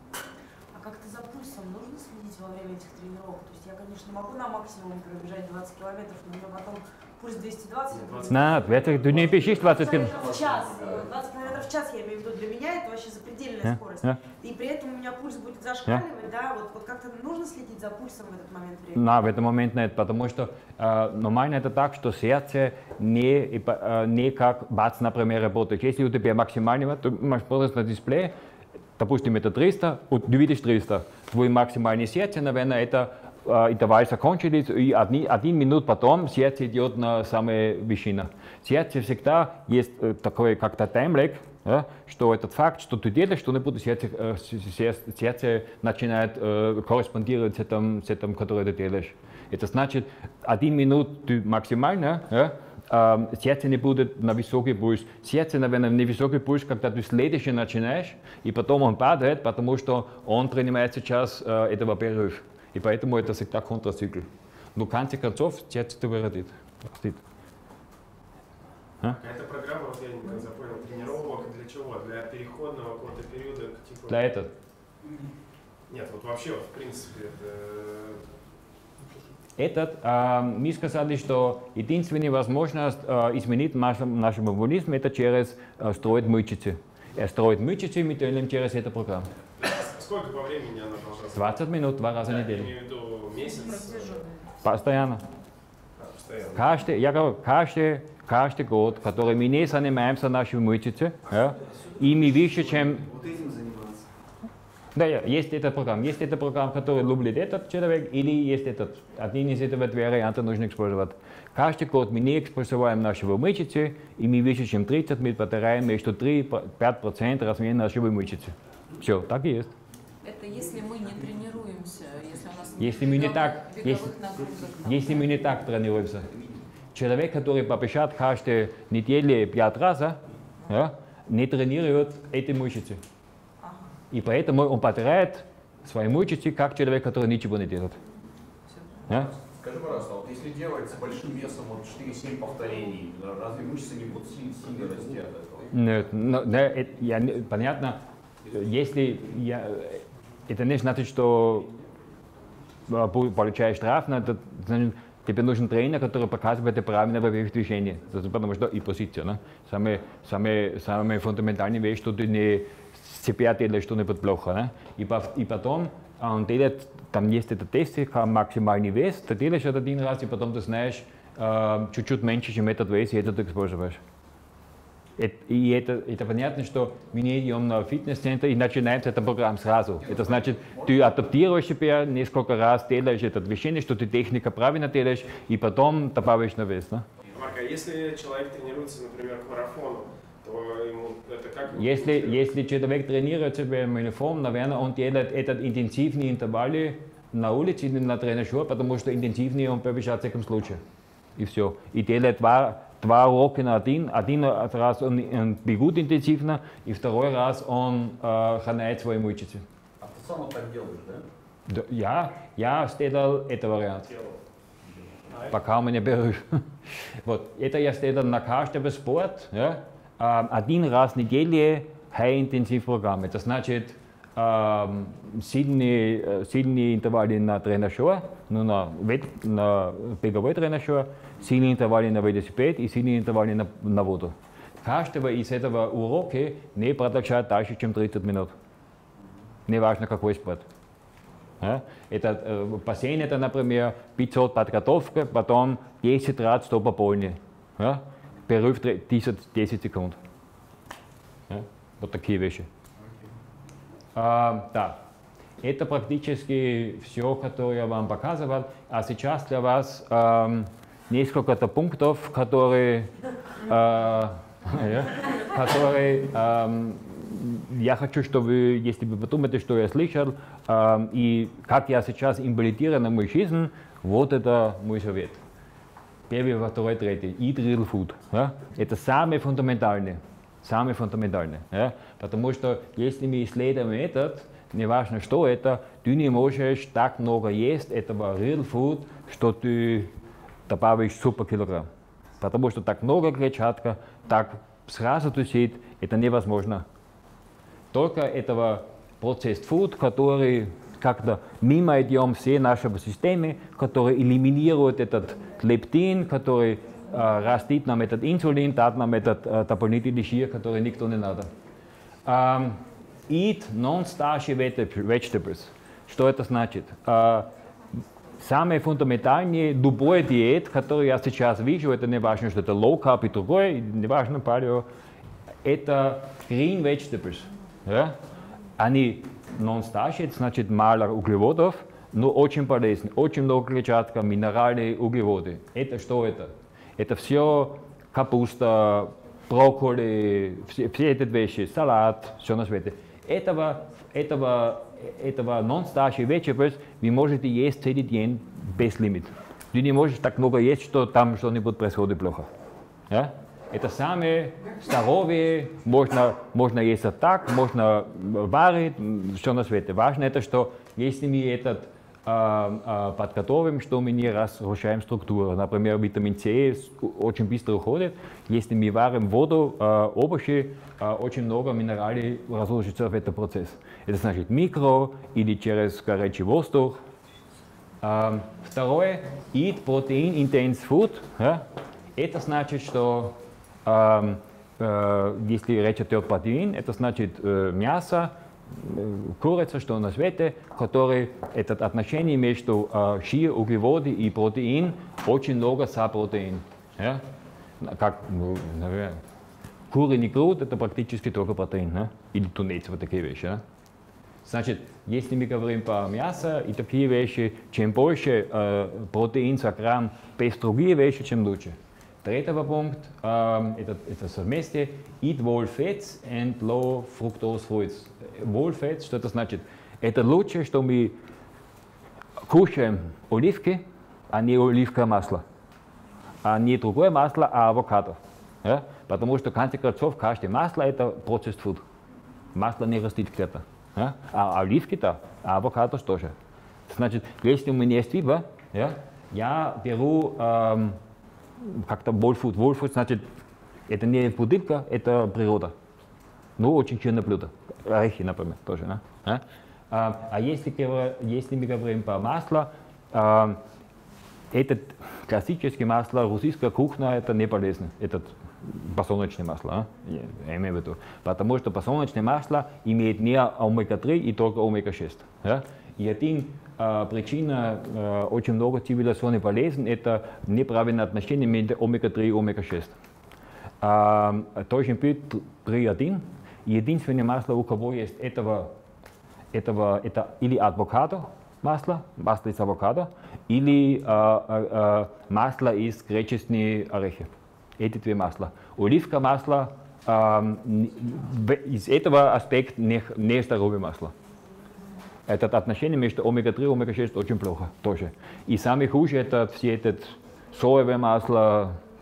А как-то за пульсом нужно следить во время этих тренировок? То есть я, конечно, могу на максимум пробежать 20 километров, но у меня потом пульс 220. На, это, ты не пишешь 20 километров. В час. 20 километров в час, я имею в виду, для меня это вообще запредельная yeah, скорость. Yeah. И при этом у меня пульс будет зашкаливать, yeah. да, вот, вот как-то нужно следить за пульсом в этот момент времени? На, в этот момент нет, потому что э, нормально это так, что сердце не, э, не как бац, например, работает. Если у тебя максимальный, просто на дисплее, допустим, это 300, вот ты видишь 300. Твой максимальный сердце, наверное, это э, интервал закончились, и один, один минут потом сердце идет на самое вершина. Сердце всегда есть э, такой как-то таймлэг, ja, что этот факт, что ты делаешь, что не будет сердце, э, сердце начинает э, корреспондировать с этим, с этим, которое ты делаешь. Это значит, один минут ты максимально, ja, а, сердце не будет на высокий пульс. Сердце, наверное, на высокий пульс, когда ты следующий начинаешь, и потом он падает, потому что он принимает сейчас э, этого перерыв. И поэтому это всегда контрацикл. Но в конце концов сердце твердит. Эта программа, вот я не тренировок для чего? Для переходного какого-то периода к типа... Для этого. Нет, вот вообще, вот, в принципе, это... Этот, э, мы сказали, что единственная возможность э, изменить наш, наш мобилизм это через э, строить мышцы. Er строит мышцы, мы делаем через эту программу. Сколько по времени она должна 20 минут, два раза в Я неделю. имею в виду месяц. Постоянно. А, постоянно. Каждый, я говорю, каждый, каждый год, который мы не занимаемся нашими мышцами, ja, и мы выше, чем... Вот этим заниматься. Да, есть эта программа. Есть эта программа, которая любит этот человек, или есть этот. Один из этого две варианта нужно использовать. Каждый год мы не используем наши мышцы, и мы выше, чем 30, мы потеряем между 3-5% размера нашей мышцы. Все, так и есть. Это если мы не тренируемся, если у нас Если мы не так- беговых если-. Если мы не так тренируемся. Человек, который побежит каждую неделю пять раз, ja, не тренирует эти мышцы. И поэтому он потеряет свои мышцы, как человек, который ничего не делает. Ja? Скажи, пожалуйста, вот если делать с большим весом вот 4-7 повторений, разве мышцы не будут сильно, сильно расти от этого? Нет, но, да, это, я, понятно, если я, это не значит, что э, получаешь штраф, это значит, тебе нужен тренер, который показывает правильное движение, Это потому что и позиция. Не? Самое, самое, самое фундаментальная вещь, что ты не с себя делаешь что-нибудь плохо. Не? И, пов- и потом а, он делает, там есть этот тест, как максимальный вес, ты делаешь это один раз, и потом ты знаешь э, чуть-чуть меньше, чем этот вес, и это ты используешь. И это, это понятно, что мы не идем на фитнес-центр и начинаем с этого программ сразу. Это значит, ты адаптируешь себя несколько раз, делаешь это движение, что ты техника правильно делаешь, и потом добавишь на вес. Да? Марк, а если человек тренируется, например, к марафону, то ему это как... Если, если человек тренирует себя в марафон, наверное, он делает этот интенсивные интервалы на улице или на тренажер, потому что интенсивные он побежит в всяком случае. И все. И делает два, два урока на один. Один раз он, бегут интенсивно, и второй раз он э, храняет свои мышцы. А ты сам так делаешь, да? Да, я, я сделал этот вариант. Пока у меня беру. Вот, это я сделал на каждом спорт. Ja? Ähm, один раз в неделю high-интенсив программ. Это значит ähm, сильные, э, сильные интервалы на тренажер, ну, на, вет- на беговой тренажер, сильные интервалы на велосипед и сильные интервалы на, на воду. Каждого из этого урока не продолжает дальше, чем 30 минут. Неважно, какой спорт. Это, э, бассейн это, например, 500 подготовка, потом 10 раз стоп полни. Ja? Перерыв тре- 10, 10 секунд. Вот такие вещи. А, да. Это практически все, что я вам показывал. А сейчас для вас эм, несколько пунктов, которые, э, которые эм, я хочу, чтобы вы, если вы подумаете, что я слышал, эм, и как я сейчас имплементирую мой жизнь, вот это мой совет. Первый, второй, третий. Eat real food. Ja? Это самое фундаментальное. Самое фундаментальное. Ja? Потому что если мы исследуем этот, неважно что это, ты не можешь так много есть этого real food, что ты добавишь супер килограмм. Потому что так много клетчатка, так сразу тусит, это невозможно. Только этого процесс food, который как-то мимо идем все наши системы, который элиминирует этот лептин, который э, растит нам этот инсулин, дает нам этот э, дополнительный жир, который никто не надо. Um, eat non-starchy veg- vegetables. Что это значит? Э, Самое фундаментальное, любая диет, которую я сейчас вижу, это не важно, что это low carb и другой, не важно палео, это green vegetables. Ja? Они non-starchy, это значит мало углеводов, но очень полезны. Очень много клетчатка, минералы, углеводы. Это что это? Это все капуста, брокколи, все, все эти вещи, салат, все на свете. Этого, этого, этого non-starchy vegetables вы можете есть целый день без лимит. Ты не можешь так много есть, что там что-нибудь происходит плохо. Ja? Это самое здоровое, можно, можно есть так, можно варить, все на свете. Важно это, что если мы этот э, э, подготовим, что мы не разрушаем структуру. Например, витамин С очень быстро уходит. Если мы варим воду, э, овощи, очень много минералов разрушится в этот процесс. Это значит микро или через горячий воздух. Второе, eat protein intense food. Это значит, что э, если речь идет о протеин, это значит э, мясо, курица, что на свете, который это отношение между э, жир, углеводы и протеин, очень много за протеин. Ja? Как, ну, наверное, куриный груд это практически только протеин, да? или тунец, вот такие вещи. Да? Значит, если мы говорим про мясо и такие вещи, чем больше э, протеин за грамм без другие вещи, чем лучше. Третий пункт, ähm, это, это совместе, eat whole fats and low fructose fruits. Fats, что это значит? Это лучше, что мы кушаем оливки, а не оливковое масло. А не другое масло, а авокадо. Ja? Потому что в конце концов каждое масло это процесс food. Масло не растит где-то. Ja? А оливки да, а авокадо тоже. Значит, если у меня есть выбор, ja, я беру ähm, как-то Whole Food. значит, это не бутылка, это природа. Ну, очень ценное блюдо. Орехи, например, тоже. Да? А, а, а если, если мы говорим про масло, а, это классическое масло, российская кухня, это не полезно. Это подсолнечное масло, а? я имею в виду. Потому что подсолнечное масло имеет не омега-3 и только омега-6. Ja? И один э, причина э, очень много цивилизационных болезней – это неправильное отношение между омега-3 и омега-6. Э, точно пить 3,1. Единственное масло, у кого есть этого, этого это или авокадо масло, масло из авокадо, или э, э, масло из греческих орехов. Эти две масла. Оливковое масло э, из этого аспекта не, не здоровое масло это отношение между омега-3 и омега-6 очень плохо тоже. И самое хуже это все это соевое масло,